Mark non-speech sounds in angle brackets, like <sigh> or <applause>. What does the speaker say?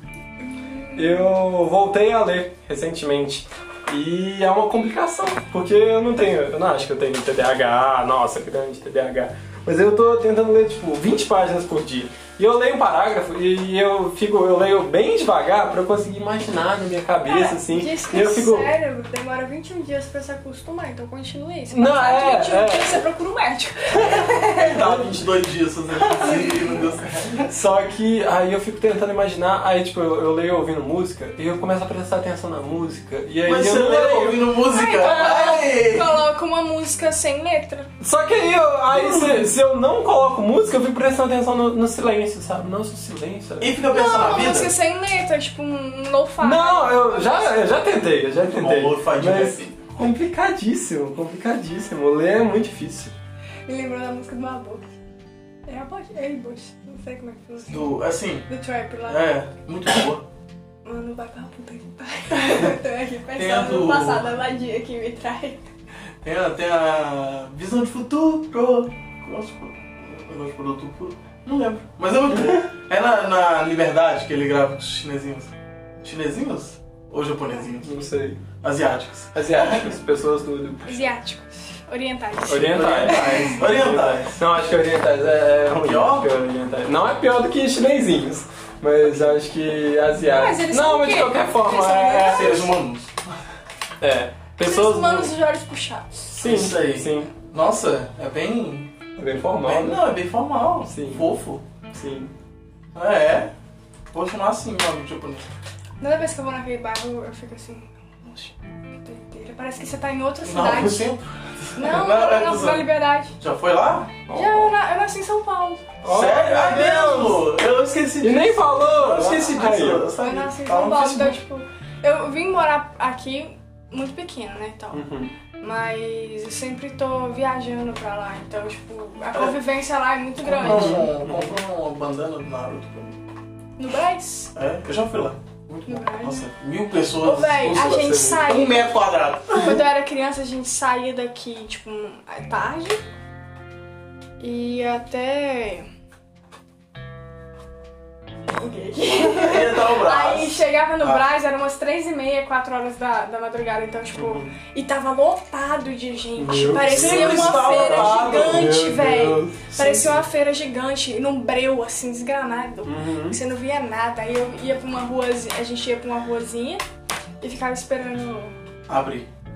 Eu voltei a ler recentemente. E é uma complicação, porque eu não tenho, eu não acho que eu tenho TDAH, nossa, grande TDAH. Mas eu tô tentando ler, tipo, 20 páginas por dia. E eu leio um parágrafo e eu fico, eu leio bem devagar pra eu conseguir imaginar na minha cabeça, assim. Diz que E eu fico. o cérebro demora 21 dias pra se acostumar, então continue isso. Não, Passar é, 21 é. dias você procura um médico. Tá 22 dias fazendo assim, não <laughs> deu certo. Só que aí eu fico tentando imaginar, aí tipo, eu, eu leio ouvindo música e eu começo a prestar atenção na música. E aí Mas eu você não lê leio. ouvindo música? Aí Ai! Então, Coloca uma música sem letra. Só que aí, eu, aí se, se eu não coloco música, eu fico prestando atenção no, no silêncio, sabe? Nossa, o silêncio. né? E fica pensando Não, na uma vida? música sem letra, tipo um lo-fi. Não, eu já, eu já tentei, eu já tentei. Bom, lo-fi de Mas rap. complicadíssimo, complicadíssimo. Ler é muito difícil. Me lembrou da música do Abox. É Abox? É Abox. Não sei como é que pronuncia. Do, assim, Do Trap lá. é, muito boa. Mano, vai pra puta que <laughs> pariu. Tô aqui pensando Tendo- no passado, a vadia que me trai. Tem a, tem a visão de futuro. Gosto de negócio de produto puro. Não lembro. Mas é muito <laughs> boa. É na, na Liberdade que ele grava com os chinesinhos. Chinesinhos? Ou japonesinhos? Não sei. Asiáticos. Asiáticos, pessoas do. do- Asiáticos. Orientais. Orientais. Orientais. Orientais. Não, acho que orientais é. É pior? acho que orientais. Não é pior do que chinesinhos, mas acho que asiáticos. Mas eles não, são mas o de quê? qualquer forma, Eles são é. Seres humanos. É. Pessoas Pessoas. humanos de olhos puxados. Sim, Isso aí. Sim. Nossa, é bem. É bem formal. bem- né? não, é bem formal. Sim. Fofo. Sim. É. Vou chamar assim, meu amigo japonês. Toda vez que eu vou naquele bairro, eu fico assim, nossa, que doideira. Parece que você tá em outra Não, cidade. por <laughs> cento. Não, Não, é não, não, dos na anos. liberdade. Já foi lá? Já eu, na- eu nasci em São Paulo. Oh, Sério? Ah, meu mesmo? Eu esqueci E disso. nem falou! Eu esqueci disso. Aí, ó. eu Eu sabia. nasci em Tava São no Paulo, então, Facebook. tipo, eu vim morar aqui muito pequena, né, tal. Uhum. Mas eu sempre tô viajando pra lá, então, tipo, a convivência lá é muito grande. Comprou um- comprou uma bandana do Naruto pra mim. No Brás? É, eu já fui lá. No Brás. Nossa, mil Ô, pessoas. véi, a Nossa, gente saiu. Um metro quadrado. Quando eu era criança, a gente saía daqui, tipo, à tarde. E até. Buguei. Ia dar um braço. Aí chegava no Ah. Brás, eram umas três e meia, quatro horas da, da madrugada, então, tipo. E tava lotado de gente. Meu Parecia Deus, uma tava feira lotado. gigante, Meu velho. Deus. Parecia uma feira gigante, num breu, assim, desgramado. Uhum. Você não via nada. Aí eu ia pra uma ruazinha, a gente ia pra uma ruazinha e ficava esperando Abri.